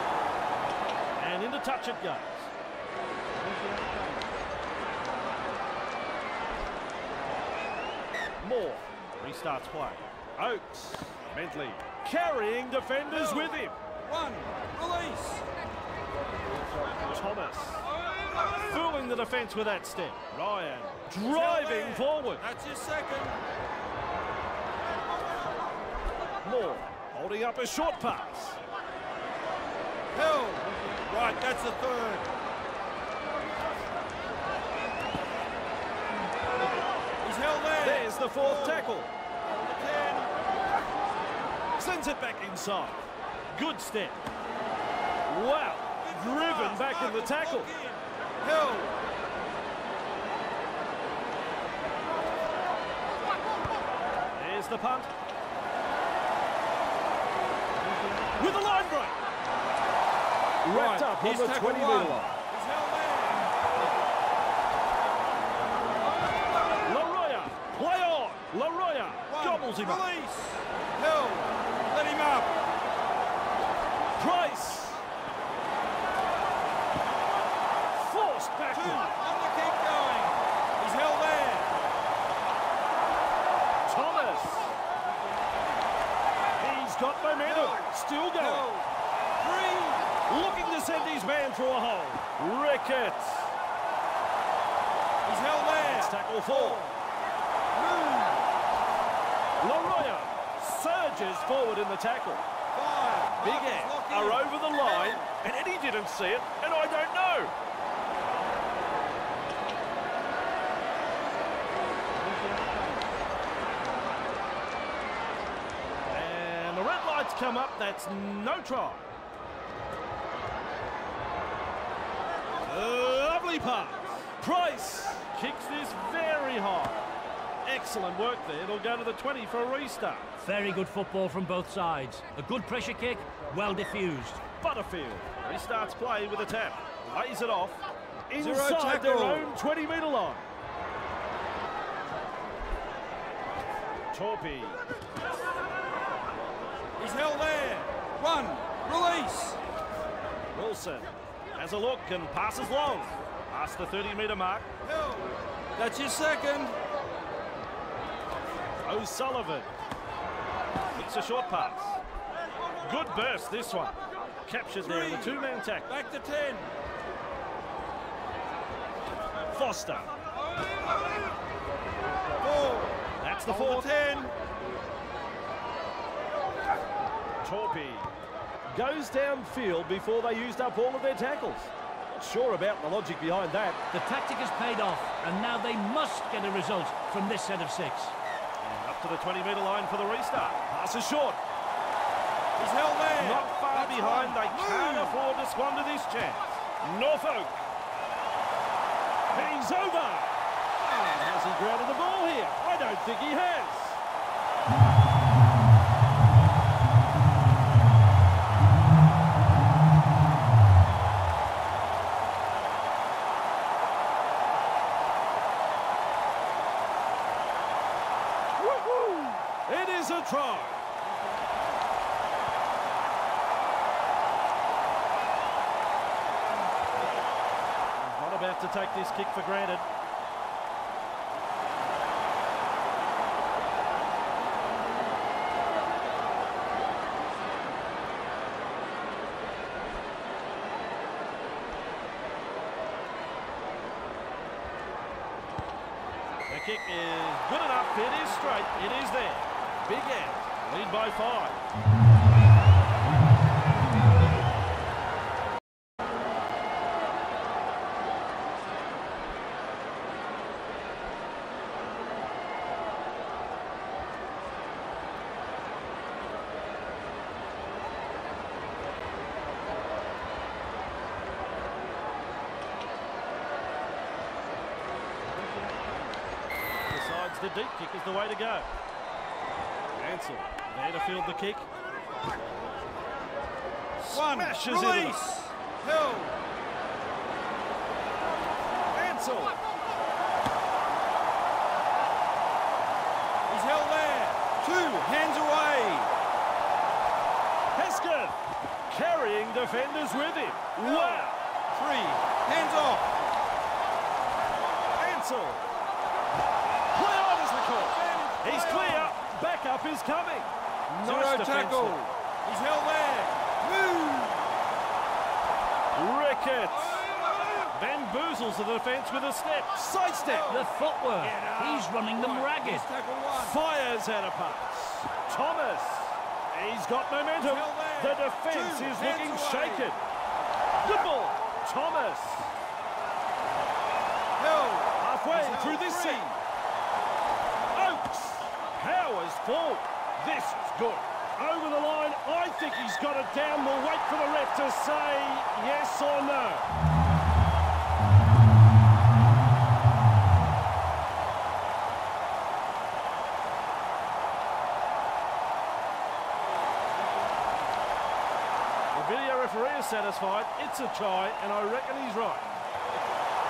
And into touch it goes. Moore restarts play. Oakes, Bentley, carrying defenders with him. One. Release. Thomas, oh, fooling the defence with that step. Ryan, driving forward. That's your second. Moore, holding up a short pass. Hill. Right, that's the third. He's held there. There's the fourth Four. tackle. Ten. Sends it back inside. Good step. Wow. Driven back in the tackle. Hill. There's the punt. With a line break. Wrapped Right, up on he's the 20 one. metre line. He's held there. Laroya, play on. Laroya One. gobbles him up. Hill. Let him up. Price. Forced backward. On the keep going. He's held there. Thomas. He's got momentum. Still going. Three. Looking to send his man through a hole. Ricketts. He's held there. It's tackle four. Laroya surges forward in the tackle. Five. Big locked are over the line, and Eddie didn't see it, and I don't know. And the red lights come up, that's no try. Lovely pass. Price kicks this very high. Excellent work there. It'll go to the 20 for a restart. Very good football from both sides. A good pressure kick, well diffused. Butterfield restarts play with a tap. Lays it off inside their own 20 metre line. Torpy. He's held there. One. Release. Wilson has a look and passes long. Past the 30 metre mark. That's your second. O'Sullivan. Kicks a short pass. Good burst this one. Captured there in the two-man tackle. Back to ten. Foster. Four. That's the fourth. ten. Torpy goes downfield before they used up all of their tackles. Not sure about the logic behind that. The tactic has paid off, and now they must get a result from this set of six. And up to the 20 metre line for the restart. Pass is short. He's held there. Not far That's behind. one. They can't afford to squander this chance. Norfolk. He's over. Oh, has he grounded the ball here? I don't think he has. Take this kick for granted. The kick is good enough. It is straight. It is there. Big Ant lead by five. Decides the deep kick is the way to go. Ansel there to field the kick. One. Smashes into Release. Held. Ansel. He's held there. Two. Hands away. Hesketh carrying defenders with him. Wow. Three. Hands off. Ansel. Play on is the call. He's clear. Backup is coming. Nice tackle. He's held there. Move. Ricketts. Bamboozles the defence with a step. Side step. The footwork. He's running them ragged. He's tackle one. Fires out a pass. Thomas. He's got momentum. The defence is looking shaken. Good ball. Thomas. Halfway through this scene. Powers full. This is good. Over the line. I think he's got it down. We'll wait for the ref to say yes or no. The video referee is satisfied. It's a try, and I reckon he's right.